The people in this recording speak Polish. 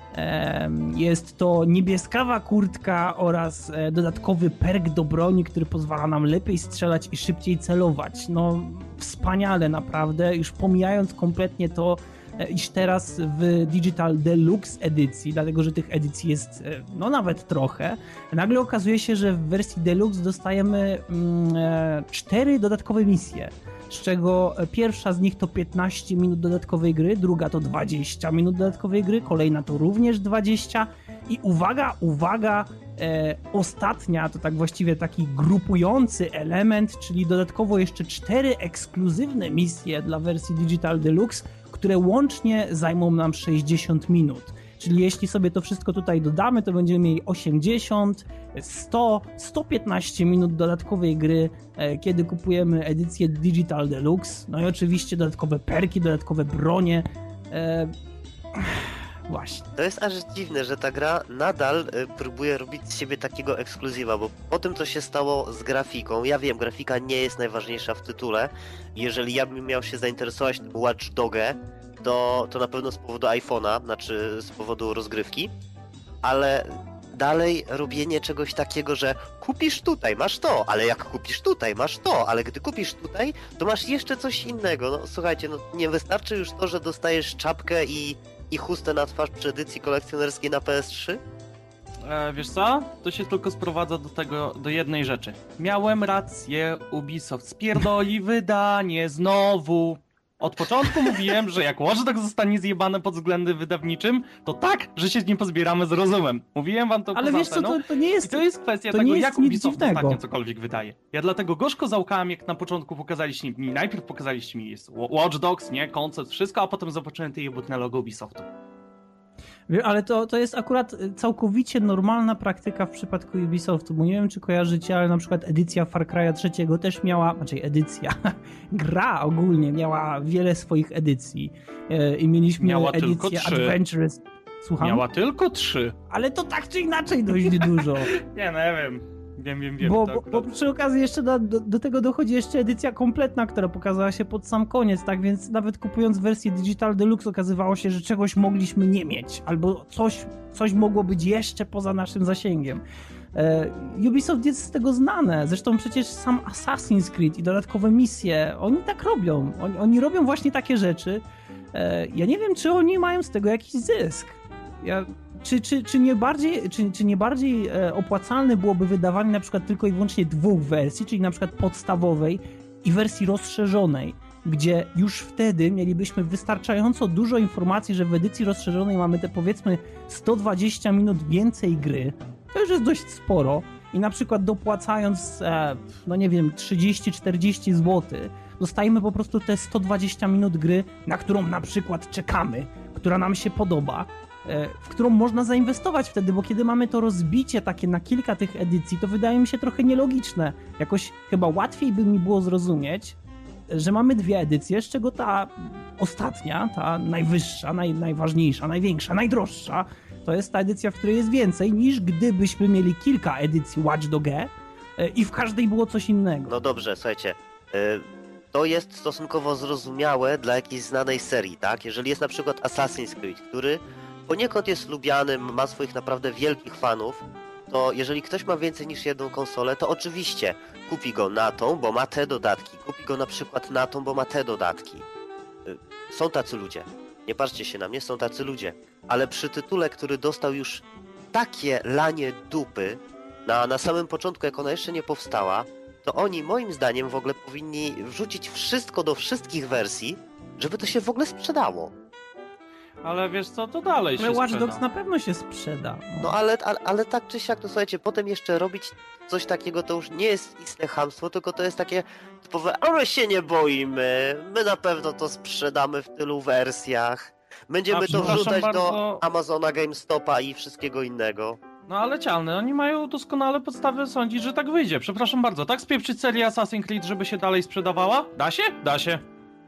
E, jest to niebieskawa kurtka oraz e, dodatkowy perk do broni, który pozwala nam lepiej strzelać i szybciej celować. No, wspaniale naprawdę, już pomijając kompletnie to, iż teraz w Digital Deluxe edycji, dlatego że tych edycji jest e, no nawet trochę, nagle okazuje się, że w wersji Deluxe dostajemy mm, e, cztery dodatkowe misje. Z czego pierwsza z nich to 15 minut dodatkowej gry, druga to 20 minut dodatkowej gry, kolejna to również 20 i uwaga, uwaga, e, ostatnia to tak właściwie taki grupujący element, czyli dodatkowo jeszcze cztery ekskluzywne misje dla wersji Digital Deluxe, które łącznie zajmą nam 60 minut. Czyli jeśli sobie to wszystko tutaj dodamy, to będziemy mieli 80, 100, 115 minut dodatkowej gry, e, kiedy kupujemy edycję Digital Deluxe. No i oczywiście dodatkowe perki, dodatkowe bronie. E, właśnie. To jest aż dziwne, że ta gra nadal e, próbuje robić z siebie takiego ekskluzywa, bo po tym, co się stało z grafiką, ja wiem, grafika nie jest najważniejsza w tytule. Jeżeli ja bym miał się zainteresować Watch Dogę, to, to na pewno z powodu iPhone'a, znaczy z powodu rozgrywki, ale dalej robienie czegoś takiego, że kupisz tutaj, masz to, ale jak kupisz tutaj, masz to, ale gdy kupisz tutaj, to masz jeszcze coś innego. No słuchajcie, no nie wystarczy już to, że dostajesz czapkę i, i chustę na twarz przy edycji kolekcjonerskiej na PS3? E, wiesz co? To się tylko sprowadza do tego, do jednej rzeczy. Miałem rację, Ubisoft spierdoli wydanie znowu. Od początku mówiłem, że jak Watch Dogs zostanie zjebane pod względem wydawniczym, to tak, że się z nim pozbieramy z rozumem. Mówiłem wam to Ale wiesz co, to, to nie jest... I to jest kwestia to tego, nie jest jak Ubisoft dziwnego. ostatnio cokolwiek wydaje. Ja dlatego gorzko załkałem, jak na początku pokazaliście mi, najpierw pokazaliście mi jest Watch Dogs, nie, koncept, wszystko, a potem zobaczyłem te jebutne logo Ubisoftu. Ale to, to jest akurat całkowicie normalna praktyka w przypadku Ubisoftu, bo nie wiem, czy kojarzycie, ale na przykład edycja Far Cry'a trzeciego też miała, znaczy edycja, gra ogólnie miała wiele swoich edycji e, i mieliśmy miała edycję Adventurous. Słucham? Miała tylko trzy. Ale to tak czy inaczej dość dużo. nie, no ja wiem. Wiem, wiem, wiem. Bo, bo, bo, przy okazji jeszcze do, do, do, tego dochodzi jeszcze edycja kompletna, która pokazała się pod sam koniec, tak więc nawet kupując wersję Digital Deluxe okazywało się, że czegoś mogliśmy nie mieć, albo coś, coś mogło być jeszcze poza naszym zasięgiem. E, Ubisoft jest z tego znane, zresztą przecież sam Assassin's Creed i dodatkowe misje, oni tak robią, oni, oni robią właśnie takie rzeczy. E, ja nie wiem, czy oni mają z tego jakiś zysk. Ja czy, czy, czy, nie bardziej, czy, czy nie bardziej e, opłacalne byłoby wydawanie na przykład tylko i wyłącznie dwóch wersji, czyli na przykład podstawowej i wersji rozszerzonej? gdzie już wtedy mielibyśmy wystarczająco dużo informacji, że w edycji rozszerzonej mamy te powiedzmy 120 minut więcej gry, to już jest dość sporo i na przykład dopłacając, e, no nie wiem, 30-40 zł, dostajemy po prostu te 120 minut gry, na którą na przykład czekamy, która nam się podoba, w którą można zainwestować wtedy, bo kiedy mamy to rozbicie takie na kilka tych edycji, to wydaje mi się trochę nielogiczne. Jakoś chyba łatwiej by mi było zrozumieć, że mamy dwie edycje, z czego ta ostatnia, ta najwyższa, naj, najważniejsza, największa, najdroższa, to jest ta edycja, w której jest więcej, niż gdybyśmy mieli kilka edycji Watch Dog e, i w każdej było coś innego. No dobrze, słuchajcie. y, To jest stosunkowo zrozumiałe dla jakiejś znanej serii, tak? Jeżeli jest na przykład Assassin's Creed, który poniekąd jest lubiany, ma swoich naprawdę wielkich fanów, to jeżeli ktoś ma więcej niż jedną konsolę, to oczywiście kupi go na tą, bo ma te dodatki. Kupi go na przykład na tą, bo ma te dodatki. Y, Są tacy ludzie. Nie patrzcie się na mnie, są tacy ludzie. Ale przy tytule, który dostał już takie lanie dupy na, na samym początku, jak ona jeszcze nie powstała, to oni moim zdaniem w ogóle powinni wrzucić wszystko do wszystkich wersji, żeby to się w ogóle sprzedało. Ale wiesz co, to dalej się Ale Watch sprzeda. Dogs na pewno się sprzeda. No ale, ale, ale tak czy siak, to słuchajcie, potem jeszcze robić coś takiego to już nie jest istne chamstwo, tylko to jest takie typowe, a my się nie boimy, my na pewno to sprzedamy w tylu wersjach. Będziemy A, to wrzucać do bardzo. Amazona, GameStopa i wszystkiego innego. No ale cialne, oni mają doskonale podstawy sądzić, że tak wyjdzie. Przepraszam bardzo, tak spieprzyć serię Assassin's Creed, żeby się dalej sprzedawała? Da się? Da się.